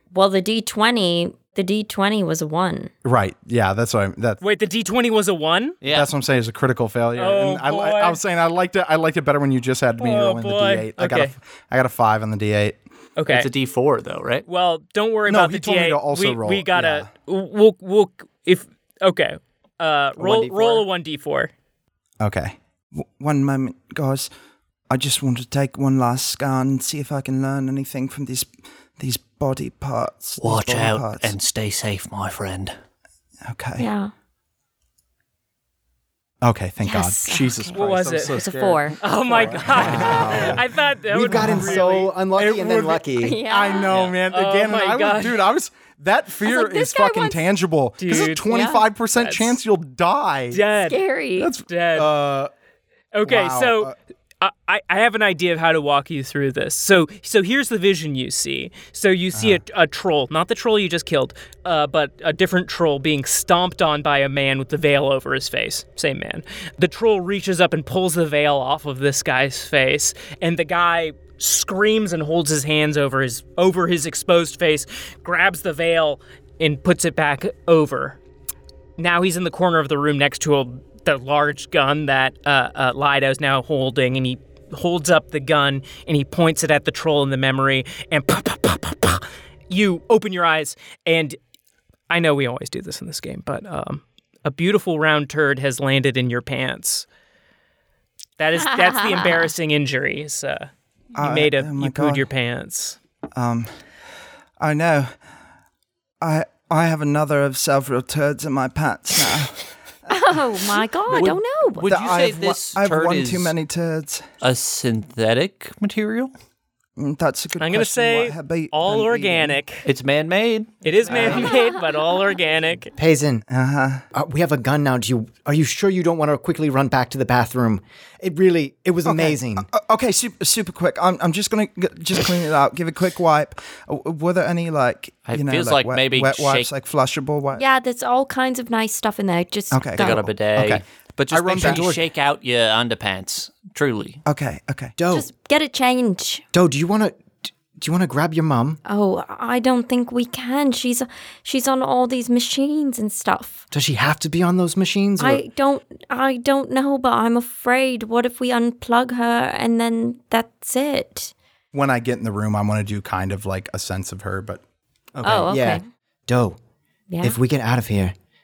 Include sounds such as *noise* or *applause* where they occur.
Well, the D20, the D20 was a 1. Right. Yeah. That's what I'm. That, Wait, the d twenty was a one. Yeah. That's what I'm saying. Is a critical failure. Oh, and I, boy. I, I was saying I liked it. I liked it better when you just had me Oh, rolling boy. the D8. I got a, Okay. f- I got a five on the D8. Okay. It's a D four though, right? well, don't worry No, about he the told me d8. to also we, roll We it, gotta. We'll we'll if okay. Uh, roll 1d4? roll a one d four. Okay. one moment, guys. I just want to take one last scan and see if I can learn anything from these these body parts. these Watch body out parts. and stay safe, my friend. okay. Yeah. Okay. Thank Yes. God. Jesus What was Christ. I'm it? so It's a scared. 4. *laughs* Oh my god! *laughs* I thought that We've would gotten really... so unlucky It and then *laughs* would- lucky. Yeah. I know, man. Oh Again, my I God. was, dude, I was. That fear like, this is guy fucking wants- tangible. Because Dude. a twenty five percent That's- chance you'll die. dead. Scary. Dead. Uh, Okay, Wow, so uh, I I, I have an idea of how to walk you through this. So so here's the vision you see. So you see Uh-huh. a, a troll, not the troll you just killed, uh, but a different troll being stomped on by a man with the veil over his face. Same man. The troll reaches up and pulls the veil off of this guy's face, and the guy screams and holds his hands over his over his exposed face, grabs the veil and puts it back over now he's in the corner of the room next to a, the large gun that uh, uh, Lido is now holding, and he holds up the gun and he points it at the troll in the memory, and pa pa pa pa pa. You open your eyes, and I know we always do this in this game, but um, a beautiful round turd has landed in your pants. That is that's the embarrassing injury. Is, uh, you made a oh my you pooed God. your pants. I know. I I have another of several turds in my pants now. Oh *laughs* my god, I don't know. Would you say I've this I've turd won is too many turds. a synthetic material? Mm, That's a good. I'm gonna question. say What have they all been organic. It's man made. It is man-made, but all organic. Paisin, uh-huh. we have a gun now. Do you are you sure you don't want to quickly run back to the bathroom? It really it was amazing. eating? O- Uh, Okay, super, super quick. I'm, I'm just gonna g- just clean it out. Give a quick wipe. Uh, Were there any like It you know feels like wet, maybe wet wipes, shake- like flushable wipes? Yeah, there's all kinds of nice stuff in there. Just Okay, I don't. got a bidet. Okay. But I just run make sure back. you shake out your underpants. Truly. Okay, okay. Doe, Just get a change. Doe, do you want to do you want to grab your mom? Oh, I don't think we can. She's she's on all these machines and stuff. Does she have to be on those machines? Or, I don't I don't know, but I'm afraid. What if we unplug her and then that's it? When I get in the room, I want to do kind of like a sense of her, but oh, okay. yeah, Doe, Yeah. if we get out of here